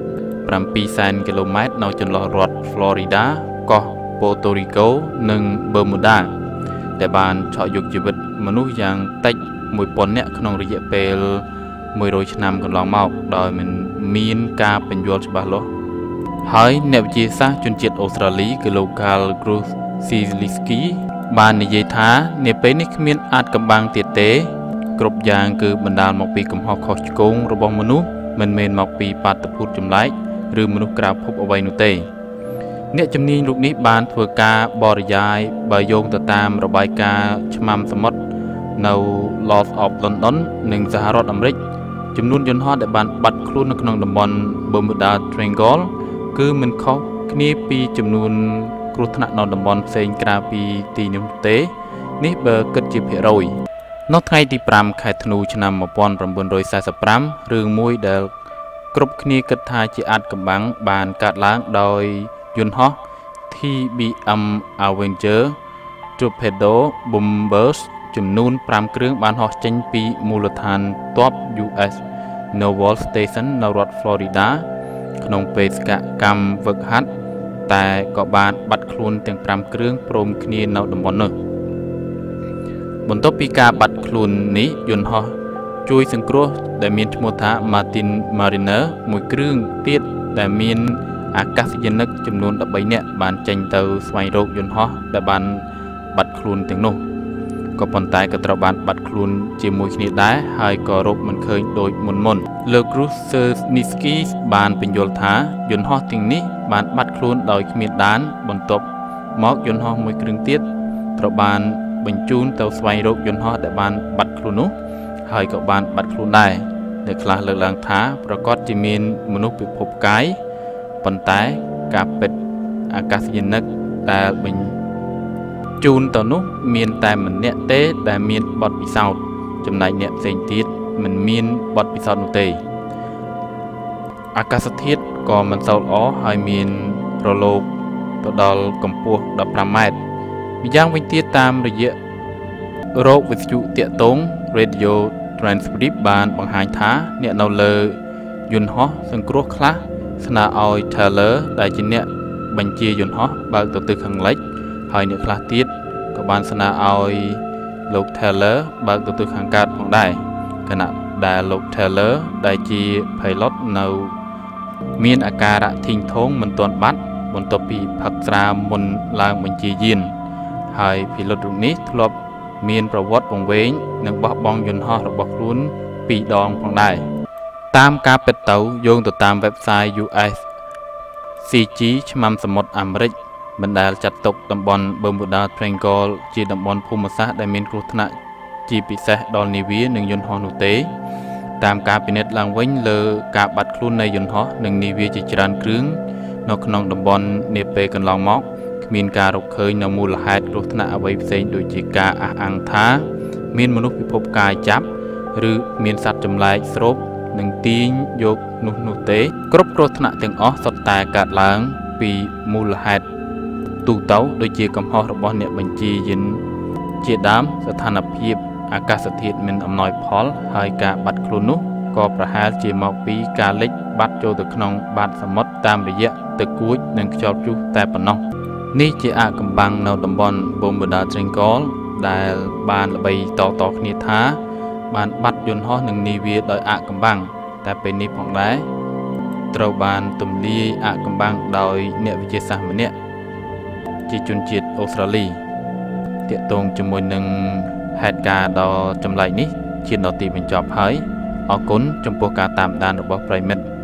7សែនគីឡូម៉ែត្រនៅចន្លោះរដ្ឋ Florida កោះ Puerto Rico និង Bermuda ដែលបានឆក់យកជីវិត មនុស្សយ៉ាងតិច1000នាក់ក្នុងរយៈពេល100ឆ្នាំកន្លងមកដោយមិនមានការបញ្យល់ច្បាស់លាស់ហើយអ្នកវិទ្យាសាស្ត្រជនជាតិអូស្ត្រាលីគឺលោក Carl Cruz Siliski បាននិយាយថានាពេលនេះគ្មានអាចកំបាំងទៀតទេ គ្រប់យ៉ាងគឺបណ្ដាលមកពីកំហុសខុសឆ្គងរបស់មនុស្សមិនមែនមកពីបាតុភូតចម្លែកឬមនុស្សក្រៅភពអ្វីនោះទេ អ្នកជំនាញរូបនេះបានធ្វើការបរិយាយបើយោងទៅតាមរបាយការណ៍ឆ្មាំសមុទ្រ នៅ Lost of London និងសហរដ្ឋអាមេរិកចំនួនយន្តហោះដែលបានបាត់ខ្លួននៅក្នុងតំបន់ Bermuda Triangle គឺមិនខុសគ្នាពីចំនួនគ្រោះថ្នាក់នៅតំបន់ផ្សេងក្រៅពីទីនេះទេ នេះបើគិតជាភាគរយនៅថ្ងៃទី5ខែធ្នូឆ្នាំ1945រឿងមួយដែលគ្រប់គ្នាគិតថាជាអាចកំបាំងបានកាត់ឡើងដោយយន្តហោះ TBM Avenger Torpedo Bombers ចំនួន5គ្រឿងបានហោះចេញពីមូលដ្ឋានទ័ព US Naval Station នៅរដ្ឋ Florida ក្នុងបេសកកម្មវឹកហាត់តែក៏បានបាត់ខ្លួនទាំង5គ្រឿងព្រមគ្នានៅតំបន់នោះបន្ទាប់ពីការបាត់ខ្លួននេះយន្តហោះជួយសង្គ្រោះដែលមានឈ្មោះថា Martin Mariner មួយគ្រឿងទៀតដែលមានអាកាសយានិកចំនួន13នាក់បានចេញទៅស្វែងរកយន្តហោះដែលបានបាត់ខ្លួនទាំងនោះ ក៏ប៉ុន្តែក៏ត្រូវបានបាត់ខ្លួនជាមួយគ្នាដែរហើយក៏រកមិនឃើញដូចមុនមុនលោក Kruscerski បានបញ្យល់ថាយន្តហោះទាំងនេះបានបាត់ខ្លួនដោយគ្មានដាន បន្ទាប់មកយន្តហោះមួយគ្រឿងទៀតត្រូវបានបញ្ជូនទៅស្វែងរកយន្តហោះដែលបានបាត់ខ្លួននោះ ហើយក៏បានបាត់ខ្លួនដែរអ្នកខ្លះលើកឡើងថាប្រកាសជាមានមនុស្សពិភពកាយប៉ុន្តែការពិតអាកាសយានិកដែលបញ្ជូនទៅនោះ មានតែម្នាក់ទេ ដែលមានបទពិសោធន៍ចំណែកអ្នកផ្សេងទៀតមិនមានបទពិសោធន៍នោះទេអាកាសធាតុក៏មិនសូវល្អហើយមានរលកទៅដល់កម្ពស់15ម៉ែត្រម្យ៉ាងវិញទៀតតាមរយៈរោគវិទ្យុតាកតង Radio Transcript បានបង្ហាញថា អ្នកនៅលើយន្តហោះសង្គ្រោះខ្លះស្នើឲ្យ Taylor ដែលជាអ្នកបញ្ជាយន្តហោះបើកទៅទិសខាងលិច ហើយអ្នកខ្លះទៀតក៏បានស្នើឲ្យលោក Taylor បើកទៅទិសខាងកើតផងដែរខណៈដែលលោក Taylor ដែលជា pilot នៅ មានអាការៈធីងថងមិនទាន់បាត់បន្ទាប់ពីផឹកស្រាមុនឡើងបញ្ជាយាន ហើយ pilot រូបនេះធ្លាប់មាន ប្រវត្តិវង្វេងនិងបោះបង់យន្តហោះរបស់ខ្លួនពីរដងផងដែរតាមការពិតទៅយោងទៅតាម website US CG ឆ្មាំសមុទ្រអាមេរិក មិនដែលចាត់ទុកតំបន់ Bermuda Triangle ជាតំបន់ភូមិសាស្ត្រដែលមានគ្រោះថ្នាក់ជាពិសេសដល់នាវានិងយន្តហោះនោះទេតាមការពិនិត្យឡើងវិញលើការបាត់ខ្លួននៃយន្តហោះនិងនាវាជាច្រើនគ្រឿងនៅក្នុងតំបន់នាពេលកន្លងមកគ្មានការរកឃើញនៅមូលហេតុគ្រោះថ្នាក់អ្វីផ្សេងដូចជាការអះអាងថាមានមនុស្សពិភពកាយចាប់ឬមានសត្វចម្លែកស្រូបនិងទាញយកនោះនោះទេ គ្រប់គ្រោះថ្នាក់ទាំងអស់សុទ្ធតែកើតឡើងពីមូលហេតុ ទូទៅដូចជាកំហុសរបស់អ្នកបញ្ជាយានជាដើមស្ថានភាពអាកាសធាតុមិនអំណោយផល ហើយការបាត់ខ្លួននោះក៏ប្រហែលជាមកពីការលិចបាត់ចូលទៅក្នុងបាតសមុទ្រតាមរយៈទឹកគួចនិងខ្យល់ព្យុះតែប៉ុណ្ណោះនេះជាអាកំបាំងនៅតំបន់ Bermuda Triangle ដែលបានល្បីតតគ្នាថា បានបាត់យន្តហោះនិងនាវាដោយអាកំបាំងតែពេលនេះផងដែរត្រូវបានទម្លាយអាកំបាំងដោយអ្នកវិទ្យាសាស្ត្រម្នាក់ ជាជនជាតិអូស្ត្រាលីតាក់ទងជាមួយនឹងហេតុការណ៍ដ៏ចម្លែកនេះជាដល់ទីបញ្ចប់ហើយអរគុណចំពោះការតាមដានរបស់ប្រិមិត្ត